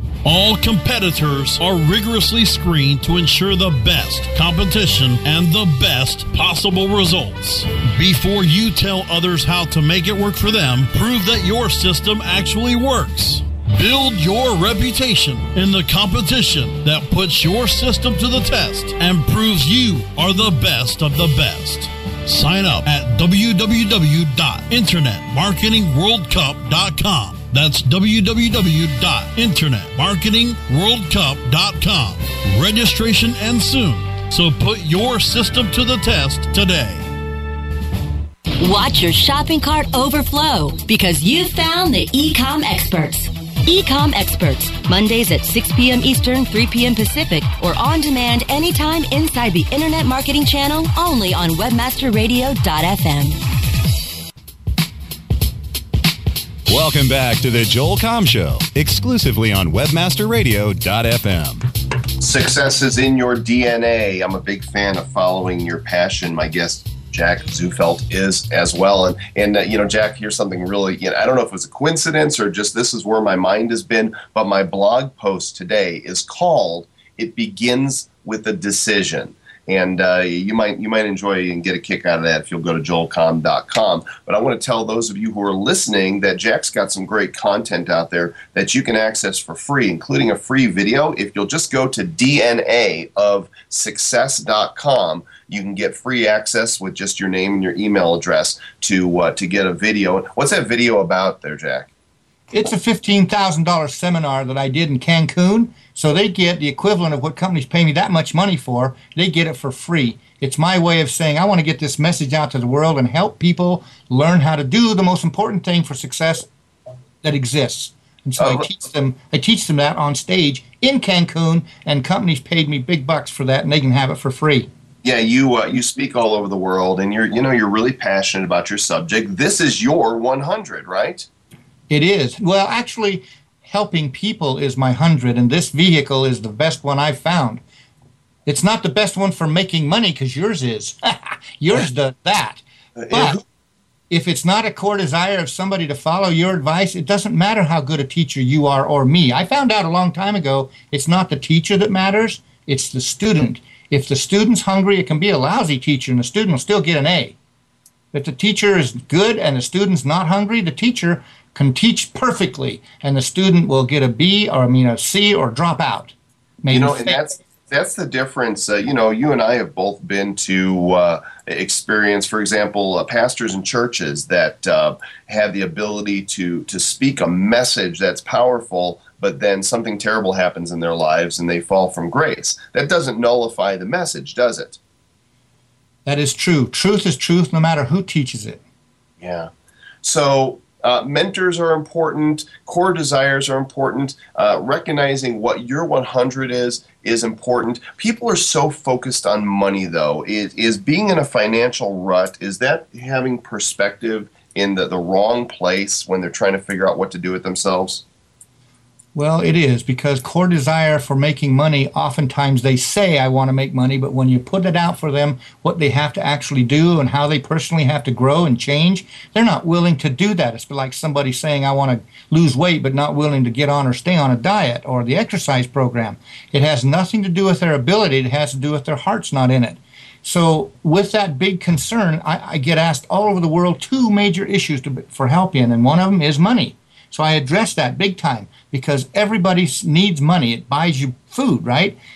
All competitors are rigorously screened to ensure the best competition and the best possible results. Before you tell others how to make it work for them, prove that your system actually works. Build your reputation in the competition that puts your system to the test and proves you are the best of the best. Sign up at www.internetmarketingworldcup.com. That's www.internetmarketingworldcup.com. Registration ends soon, so put your system to the test today. Watch your shopping cart overflow because you've found the Ecom Experts. Ecom Experts, Mondays at 6 p.m. Eastern, 3 p.m. Pacific, or on demand anytime inside the Internet Marketing Channel only on WebmasterRadio.fm. Welcome back to the Joel Comm Show, exclusively on WebmasterRadio.fm. Success is in your DNA. I'm a big fan of following your passion. My guest, Jack Zufelt, is as well. And, and uh, you know, Jack, here's something really, you know, I don't know if it was a coincidence or just this is where my mind has been, but my blog post today is called It Begins with a Decision and uh, you might you might enjoy and get a kick out of that if you'll go to joelcomm.com. But I want to tell those of you who are listening that Jack's got some great content out there that you can access for free, including a free video. If you'll just go to DNA of success.com, you can get free access with just your name and your email address to uh, to get a video. What's that video about there, Jack? It's a $15,000 seminar that I did in Cancun. So they get the equivalent of what companies pay me that much money for. They get it for free. It's my way of saying I want to get this message out to the world and help people learn how to do the most important thing for success that exists. And so I teach them I teach them that on stage in Cancun and companies paid me big bucks for that and they can have it for free. Yeah, you uh, you speak all over the world and you're you know you're really passionate about your subject. This is your 100, right? It is. Well, actually, helping people is my 100, and this vehicle is the best one I've found. It's not the best one for making money because yours is. yours does that. Uh, but if it's not a core desire of somebody to follow your advice, it doesn't matter how good a teacher you are or me. I found out a long time ago it's not the teacher that matters, it's the student. If the student's hungry, it can be a lousy teacher and the student will still get an A. If the teacher is good and the student's not hungry, the teacher can teach perfectly, and the student will get a B or I mean a C or drop out. Maybe you know, and that's that's the difference. Uh, you know, you and I have both been to uh, experience, for example, uh, pastors and churches that uh, have the ability to to speak a message that's powerful, but then something terrible happens in their lives and they fall from grace. That doesn't nullify the message, does it? That is true. Truth is truth, no matter who teaches it. Yeah. So uh, mentors are important. Core desires are important. Uh, recognizing what your 100 is is important. People are so focused on money, though. Is, is being in a financial rut, is that having perspective in the, the wrong place when they're trying to figure out what to do with themselves? Well, it is because core desire for making money, oftentimes they say, I want to make money, but when you put it out for them, what they have to actually do and how they personally have to grow and change, they're not willing to do that. It's like somebody saying, I want to lose weight, but not willing to get on or stay on a diet or the exercise program. It has nothing to do with their ability, it has to do with their heart's not in it. So, with that big concern, I, I get asked all over the world two major issues to, for help in, and one of them is money So I addressed that big time because everybody needs money. It buys you food, right?